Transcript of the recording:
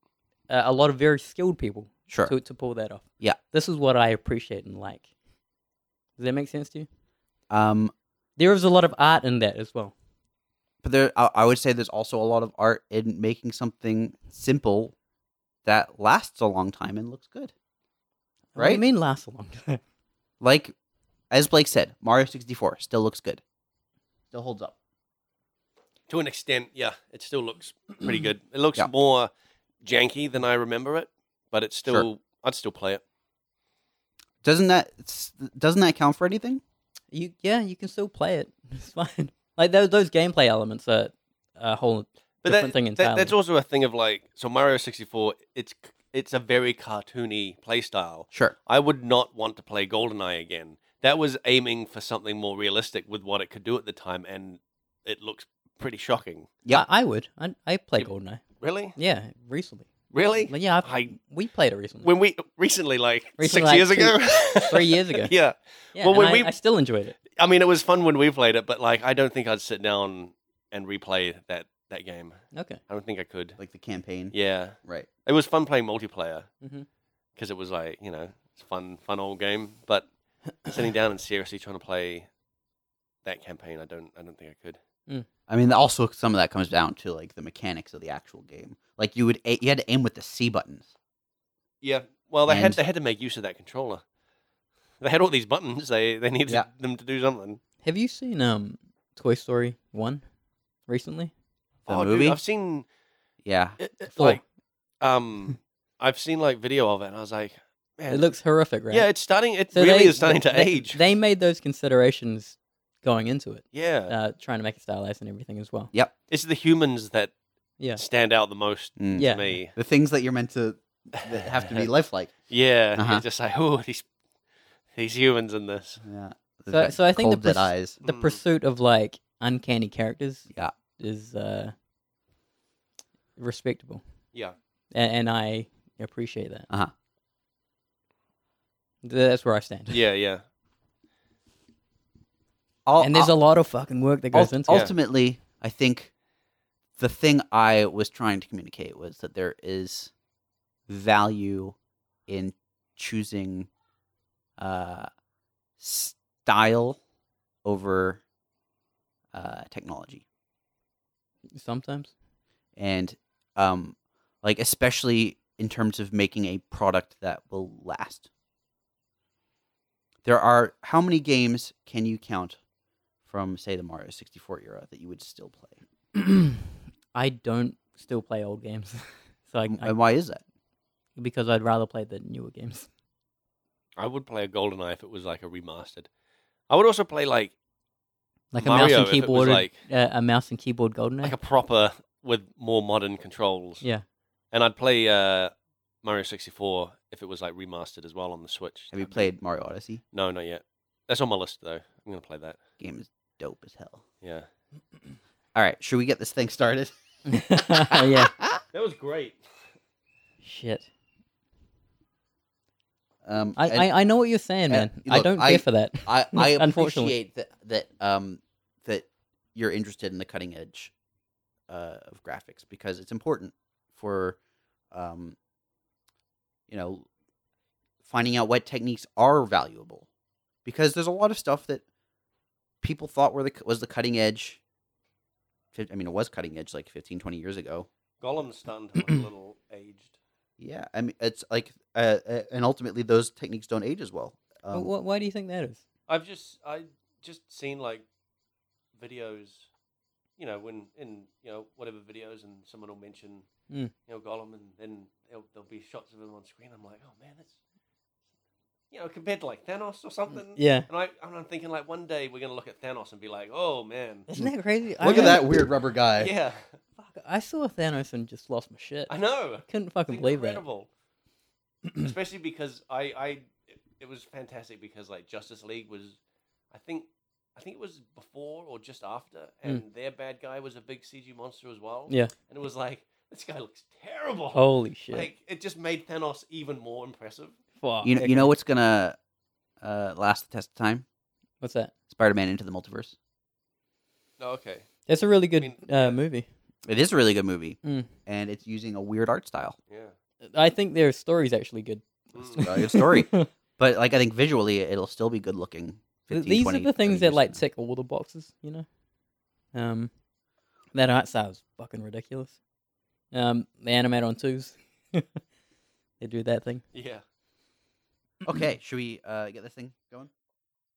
uh, a lot of very skilled people Sure. to, to pull that off. Yeah. This is what I appreciate and like. Does that make sense to you? Um, There is a lot of art in that as well. but there, I, I would say there's also a lot of art in making something simple that lasts a long time and looks good. What do Right? you mean lasts a long time? Like, as Blake said, Mario 64 still looks good. Still holds up. To an extent, yeah, it still looks pretty good. It looks Yeah. more janky than I remember it, but it's Sure. still I'd still play it. Doesn't that s- doesn't that count for anything? You yeah, you can still play it. It's fine. Like those those gameplay elements are a whole But different that, thing that- entirely. that's also a thing of like so Mario 64, it's c- it's a very cartoony playstyle. Sure. I would not want to play GoldenEye again. That was aiming for something more realistic with what it could do at the time and it looks pretty shocking. Yeah. I, I would. I I played Yep. GoldenEye. Really? Yeah, recently. Really? Like, yeah, I've, I- we played it recently. when we recently like Recently, six like, two- years ago three years ago. yeah Yeah, well, and when I, we- I still enjoyed it. i mean it was fun when we played it but like i don't think i'd sit down and replay that that game Okay. i don't think i could Like the campaign. yeah Right. it was fun playing multiplayer Mhm. because it was like you know it's a fun fun old game but sitting down and seriously trying to play that campaign i don't i don't think i could I mean, also some of that comes down to like the mechanics of the actual game. Like you would, a- you had to aim with the C buttons. yeah well they had And- they had to make use of that controller they had all these buttons they they needed Yeah. them to do something Have you seen um Toy Story one recently? The oh movie? dude i've seen Yeah. it, it- Four. like um i've seen like video of it and i was like man It looks horrific, right? yeah it's starting it really they- is starting to they- age They made those considerations going into it, yeah uh, trying to make it stylized and everything as well. it's the humans that Yeah. stand out the most Mm. Yeah. to me The things that you're meant to that have to be lifelike. yeah Uh-huh. it's just like oh these these humans in this Yeah. So- so I think the cold dead pers- eyes. The Mm. pursuit of like uncanny characters, Yeah. is uh, respectable, yeah and, and I appreciate that. Uh-huh. Th- That's where I stand. yeah yeah I'll- and there's I'll- a lot of fucking work that goes ult- into it. ultimately, I think the thing I was trying to communicate was that there is value in choosing uh, style over uh, technology. Sometimes, and um like especially in terms of making a product that will last there are how many games can you count from say the mario 64 era that you would still play I don't still play old games, so I, I um, and why is that because I'd rather play the newer games. i would play a golden eye if it was like a remastered i would also play like like a Mario, mouse if and it was keyboard, like- uh, a mouse and keyboard golden like a proper with more modern controls yeah. and i'd play uh mario 64 if it was like remastered as well on the switch have you That'd be- played mario odyssey No, not yet. That's on my list though. I'm gonna play that. game is dope as hell Yeah. all right should we get this thing started yeah. That was great. Shit. um I, and- I, I know what you're saying, Uh, man. you I look, don't care I- for that. I, I Unfortunately. appreciate that that um that you're interested in the cutting edge uh, of graphics because it's important for um you know finding out what techniques are valuable because there's a lot of stuff that people thought were the was the cutting edge fif- I mean it was cutting edge like 15 20 years ago Golem's starting to look a little aged. yeah I mean it's like uh, uh, and ultimately those techniques don't age as well But um, wh- why do you think that is? I've just I just seen like videos, you know, when in you know whatever videos, and someone will mention Mm. you know Golem, and then there'll, there'll be shots of him on screen. I'm like, oh man, that's you know compared to like Thanos or something. Mm, Yeah. And I and I'm thinking like one day we're gonna look at Thanos and be like, oh man, Isn't that crazy? Look look at that weird rubber guy yeah, Fuck, I saw Thanos and just lost my shit. I know. couldn't fucking It's believe incredible. Especially because I, I, it- it was fantastic because like Justice League was, I think, I think it was before or just after, and their bad guy was a big CG monster as well. Hmm. Yeah. and it was like this guy looks terrible. that. Holy shit. Like it just made Thanos even more impressive. Fuck. You know, you know what's gonna uh, last the test of time? What's that? Spider-Man into the Multiverse. Oh, okay. That's a really good mean, uh, movie. It is a really good movie, Mm. and it's using a weird art style. Yeah. I think their story's actually good. Mm. Well, good story. Th- But like, I think visually, it'll still be good looking. 15, These 20, are the 30 things years that like from now. tick all the boxes, you know. Um, that art style's fucking ridiculous. Um, they animate on twos. they do that thing. Yeah. Okay, should we uh, get this thing going?